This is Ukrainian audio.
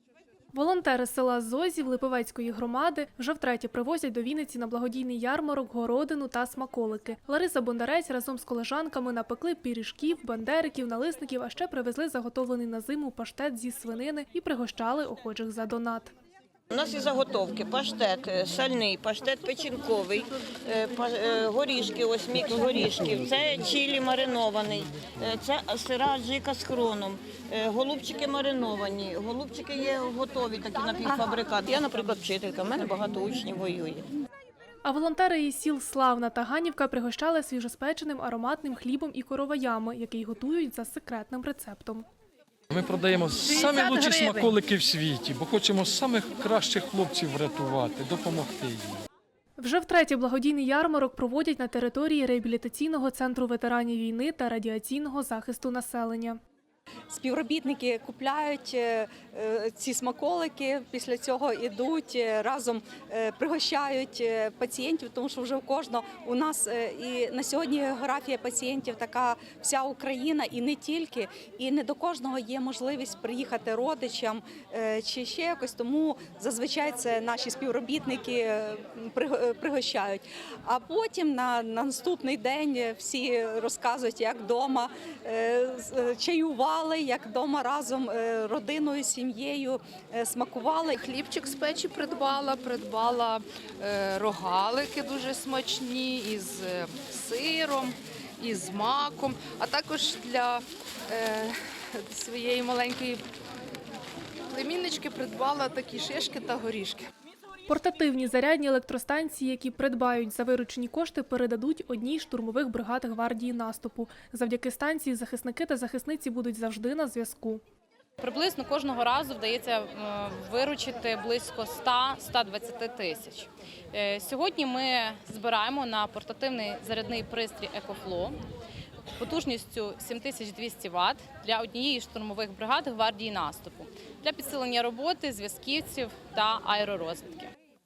Волонтери села Зозів Липовецької громади вже втретє привозять до Вінниці на благодійний ярмарок городину та смаколики. Лариса Бондарець разом з колежанками напекли пиріжків, бандериків, налисників, а ще привезли заготовлений на зиму паштет зі свинини і пригощали охочих за донат. У нас є заготовки, паштет е, сальний, паштет печінковий, е, е, горішки, ось мікс горішків, це чилі маринований, це сира аджика з хроном, голубчики мариновані, голубчики є готові, такі напівфабрикат. Я, наприклад, вчителька, в мене багато учнів воює. А волонтери із сіл Славна та Ганівка пригощали свіжоспеченим ароматним хлібом і короваями, який готують за секретним рецептом. Ми продаємо самі лучші смаколики в світі, бо хочемо самих кращих хлопців врятувати, допомогти їм. Вже втретє благодійний ярмарок проводять на території реабілітаційного центру ветеранів війни та радіаційного захисту населення. Співробітники купляють е, е, ці смаколики, після цього йдуть е, разом пригощають пацієнтів, тому що вже у кожного у нас і на сьогодні географія пацієнтів така вся Україна, і не тільки, і не до кожного є можливість приїхати родичам чи ще якось. Тому зазвичай це наші співробітники пригощають. А потім на, на наступний день всі розказують, як вдома е, е, як вдома разом е, родиною, сім'єю е, смакували. Хлібчик з печі придбала, придбала е, рогалики дуже смачні із сиром, із маком, а також для своєї маленької племіннички придбала такі шишки та горішки. Портативні зарядні електростанції, які придбають за виручені кошти, передадуть одній штурмових бригад гвардії наступу. Завдяки станції захисники та захисниці будуть завжди на зв'язку. Приблизно кожного разу вдається виручити близько 100-120 тисяч. Е, Сьогодні ми збираємо на портативний зарядний пристрій EcoFlow потужністю 7200 Вт для однієї штурмових бригад гвардії наступу для підсилення роботи зв'язківців та аеророзвідки.